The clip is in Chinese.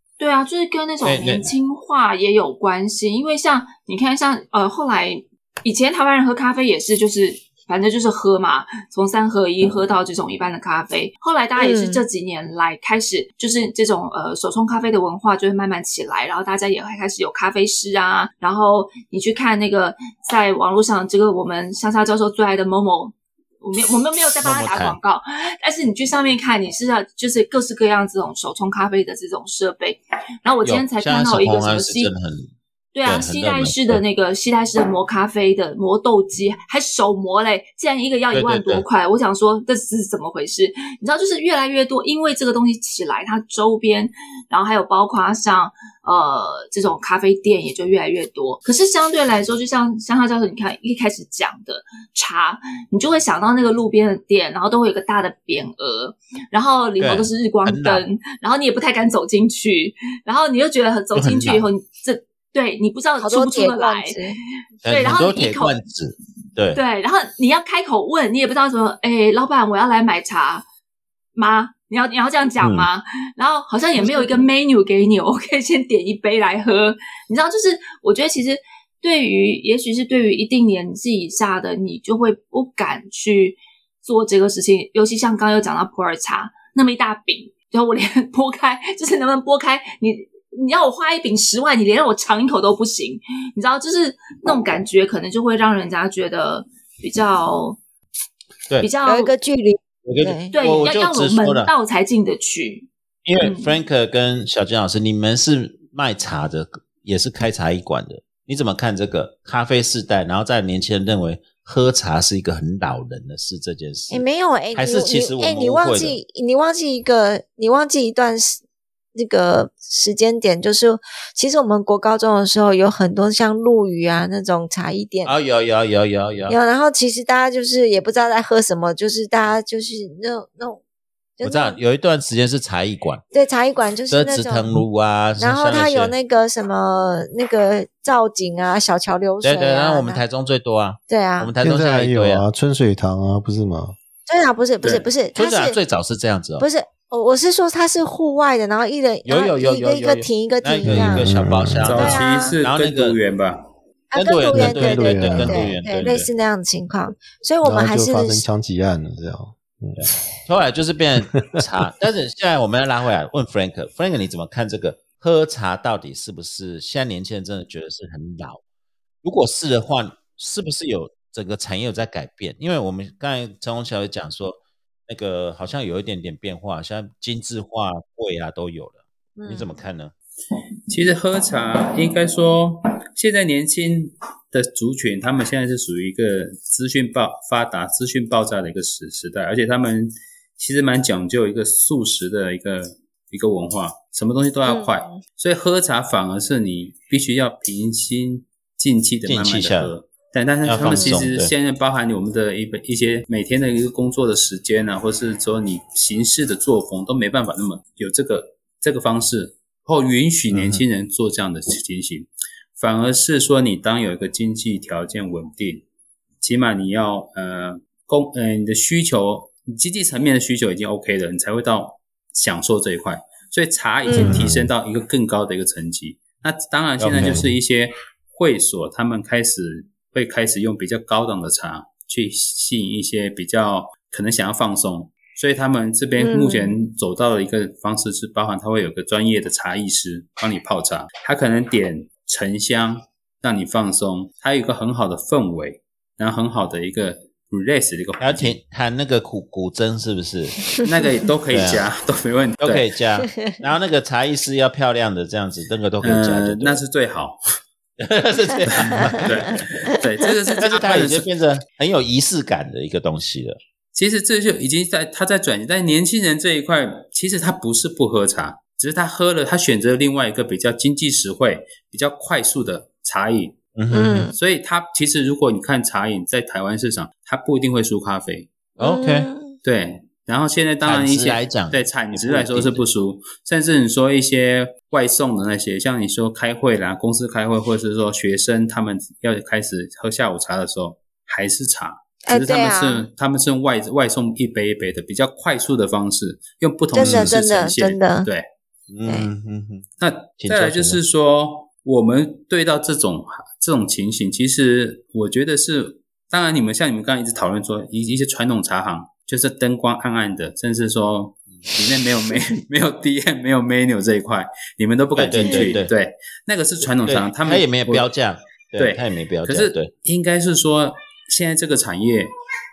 对啊，就是跟那种对对年轻化也有关系，因为像你看像，呃后来以前台湾人喝咖啡也是就是。反正就是喝嘛，从三合一喝到这种一般的咖啡。后来大家也是嗯这几年来开始，就是这种呃手冲咖啡的文化就会慢慢起来，然后大家也会开始有咖啡师啊。然后你去看那个在网络上这个我们莎莎教授最爱的某某，我们我们没有在帮他某某打台广告， 但是你去上面看，你是要就是各式各样这种手冲咖啡的这种设备。然后我今天才有现在看到一个红什么安是西真的很对啊，对很西热代门式的那个西代式的磨咖啡的磨豆机，还手磨嘞，竟然一个要对一对万多对块，我想说这是怎么回事？你知道，就是越来越多，因为这个东西起来，它周边，然后还有包括像呃这种咖啡店也就越来越多。可是相对来说，就像像他教授你看一开始讲的茶，你就会想到那个路边的店，然后都会有个大的匾额，然后里头对都是日光很老灯，然后你也不太敢走进去，然后你就觉得走进去以后，你这对你不知道好出多不出铁得来罐，子，对然很后多你一铁口罐子，对对，然后你要开口问，你也不知道什么，哎，老板，我要来买茶吗？你要你要这样讲吗？嗯然后好像也没有一个 menu 给你，我可以先点一杯来喝。你知道，就是我觉得其实对于，也许是对于一定年纪以下的，你就会不敢去做这个事情。尤其像刚刚有讲到普洱茶那么一大饼，然后我连剥开，就是能不能剥开你。你要我花一饼十万，你连让我尝一口都不行，你知道，就是那种感觉，可能就会让人家觉得比较对比较有一个距离，我跟对，对，我我要就要直有说门了，道才进得去。因为嗯 Frank 跟小金老师，你们是卖茶的，也是开茶艺馆的，你怎么看这个咖啡世代？然后在年轻人认为喝茶是一个很老人的事这件事哎，，没有哎，还你是你其实我哎，们你误忘会记你忘记一个，你忘记一段时那个时间点，就是其实我们国高中的时候有很多像陆羽啊那种茶艺店。啊，有有有有有有，然后其实大家就是也不知道在喝什么，就是大家就是那种那种，就我知那道种有一段时间是茶艺馆，对茶艺馆就是折那纸种藤炉啊，然后像它有些那个什么那个造景啊，小桥流水对啊。对，然后我们那台中最多啊，对啊我们，台中现现在在还一有堆啊，啊，春水堂啊，不是吗？对啊，不是不是对不是，它村长是最早是这样子哦，不是我我是说它是户外的，然后一人有然有后有一有个一有个有停一个那停一个这一样个小包厢，早对啊期是然后那跟个读员吧，啊，跟跟读员读员跟对读对员对跟读对员对，对类对似那样的情况，所以我们然后还就是发生枪击案了，这样。后来就是变成茶， 但是现在我们要拉回来问 Frank，Frank 你怎么看这个喝茶到底是不是现在年轻人真的觉得是很老？如果是的话，是不是有整个产业有在改变？因为我们刚才陈红小姐讲说，那个好像有一点点变化，像精致化、贵啊都有了，嗯你怎么看呢？其实喝茶应该说，现在年轻的族群，他们现在是属于一个资讯爆发达、资讯爆炸的一个时时代，而且他们其实蛮讲究一个速食的一个一个文化，什么东西都要快，嗯所以喝茶反而是你必须要平心静气的慢静慢气下来的喝。但但是要他们放其松实对现在包含我们的一个一些每天的一个工作的时间啊，或是说你行事的作风都没办法那么有这个这个方式，或允嗯许年轻人做这样的情形，反而是说你当有一个经济条件稳定，起码你要呃供呃你的需求，你经济层面的需求已经 OK 了，你才会到享受这一块。所以茶已经提升到一个更高的一个层级。那当然，现在就是一些会所，他们开始会开始用比较高档的茶去吸引一些比较可能想要放松，所以他们这边目前走到的一个方式是，包含他会有个专业的茶艺师帮你泡茶，他可能点沉香让你放松，它有一个很好的氛围，然后很好的一个 relax 的一个还要环谈境，谈那个古古筝是不是那个也都可以加， 都没问题，啊都可对以加？然后那个茶艺师要漂亮的这样子，那个都可以加呃就对了，，那是最好。 是这样。对对，这 个是但是他它的已经变成很有仪式感的一个东西了。其实这就已经在他在转型，但年轻人这一块，其实他不是不喝茶，只是他喝了，他选择另外一个比较经济实惠、比较快速的茶饮。嗯哼嗯所以他其实如果你看茶饮在台湾市场，它不一定会输咖啡。嗯，OK，对，然后现在当然一产些值来讲对产值来说是不输，甚至你说一些外送的那些，像你说开会啦，公司开会，或者是说学生他们要开始喝下午茶的时候，还是茶，哎只是他们是、对啊他们是用外外送一杯一杯的，比较快速的方式，用不同真的形式真的呈现。真的对，嗯嗯嗯，那请再来教就学生是说，我们对到这种这种情形，其实我觉得是，当然你们像你们刚才一直讨论说，一一些传统茶行就是灯光暗暗的，甚 至说里面没有没没有 DM 没有 menu 这一块，你们都不敢对进对去。对对那个是传统茶行，对们也没有我标价，对他也没标价，可是对，应该是说，现在这个产业